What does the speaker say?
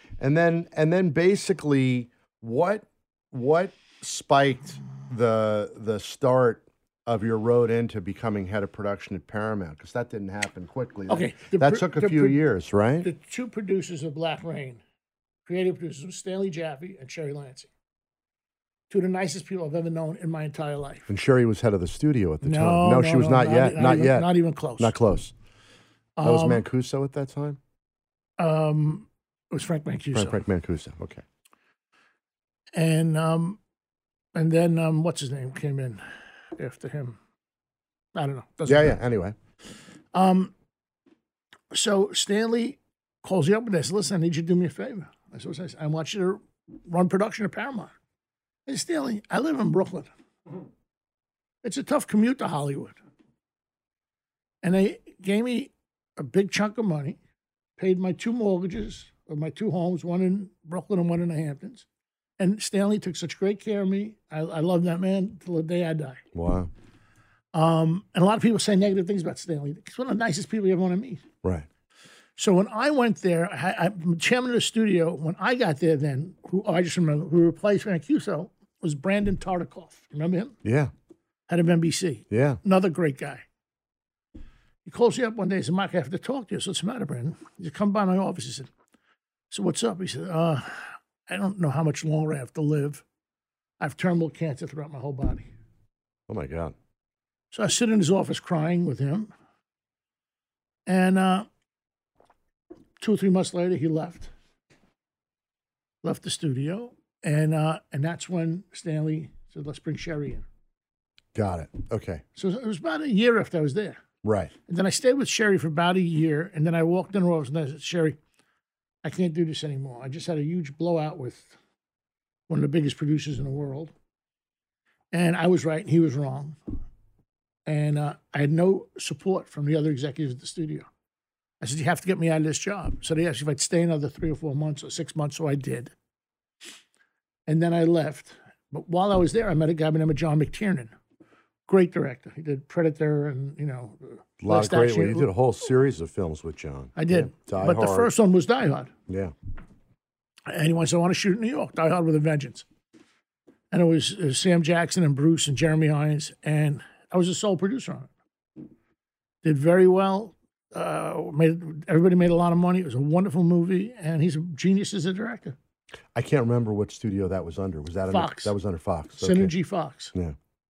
And then and then basically what what spiked the the start of your road into becoming head of production at Paramount because that didn't happen quickly. That- Okay. The That, pr- took a the few pr- years, right? the two producers of Black Rain, creative producers, were Stanley Jaffe and Sherry Lansing. Two of the nicest people I've ever known in my entire life. and Sherry was head of the studio at the time. No, she was not, yet. e- not even, yet. Not even close. Not close. That was Um, Mancuso at that time. Um, it was Frank Mancuso. Frank, Frank Mancuso. Okay. And um, and then um, what's his name came in after him. I don't know. Doesn't Yeah, matter. yeah. Anyway, Um, so Stanley calls you up and says, "Listen, I need you to do me a favor." I said, "What's that?" "I want you to run production at Paramount." I said, "Stanley, I live in Brooklyn. It's a tough commute to Hollywood." And they gave me a big chunk of money, paid my two mortgages of my two homes, one in Brooklyn and one in the Hamptons. And Stanley took such great care of me. I, I love that man till the day I die. wow. Um, and a lot of people say negative things about Stanley. He's one of the nicest people you ever want to meet. Right. So when I went there, I, am chairman of the studio. When I got there, then who I just remember who replaced Mancuso was Brandon Tartikoff. Remember him? Yeah. Head of NBC. Yeah. Another great guy. He calls me up one day and said, Mike, I have to talk to you. So what's the matter, Brandon? He said, come by my office. He said, so what's up? He said, uh, I don't know how much longer I have to live. I have terminal cancer throughout my whole body. Oh my God. So I sit in his office crying with him. And uh, two or three months later, he left. Left the studio. And, uh, and that's when Stanley said, let's bring Sherry in. Got it. Okay. So it was about a year after I was there. Right. And then I stayed with Sherry for about a year. And then I walked in her office and I said, Sherry, I can't do this anymore. I just had a huge blowout with one of the biggest producers in the world. And I was right and he was wrong. And uh, I had no support from the other executives at the studio. I said, You have to get me out of this job. So they asked if I'd stay another three or four months or six months. So I did. And then I left. But while I was there, I met a guy by the name of John McTiernan. Great director. He did Predator and, you know, A lot Last of great. Action- you did a whole series of films with John. I did. Yeah. Die but the Hard. first one was Die Hard. Yeah. And he wants, I want to shoot in New York, Die Hard with a Vengeance. And it was uh, Sam Jackson and Bruce and Jeremy Irons. And I was the sole producer on it. Did very well. Uh, made Everybody made a lot of money. It was a wonderful movie. And he's a genius as a director. I can't remember what studio that was under. Was that under Fox. That was under Fox. Okay. Synergy Fox. Yeah.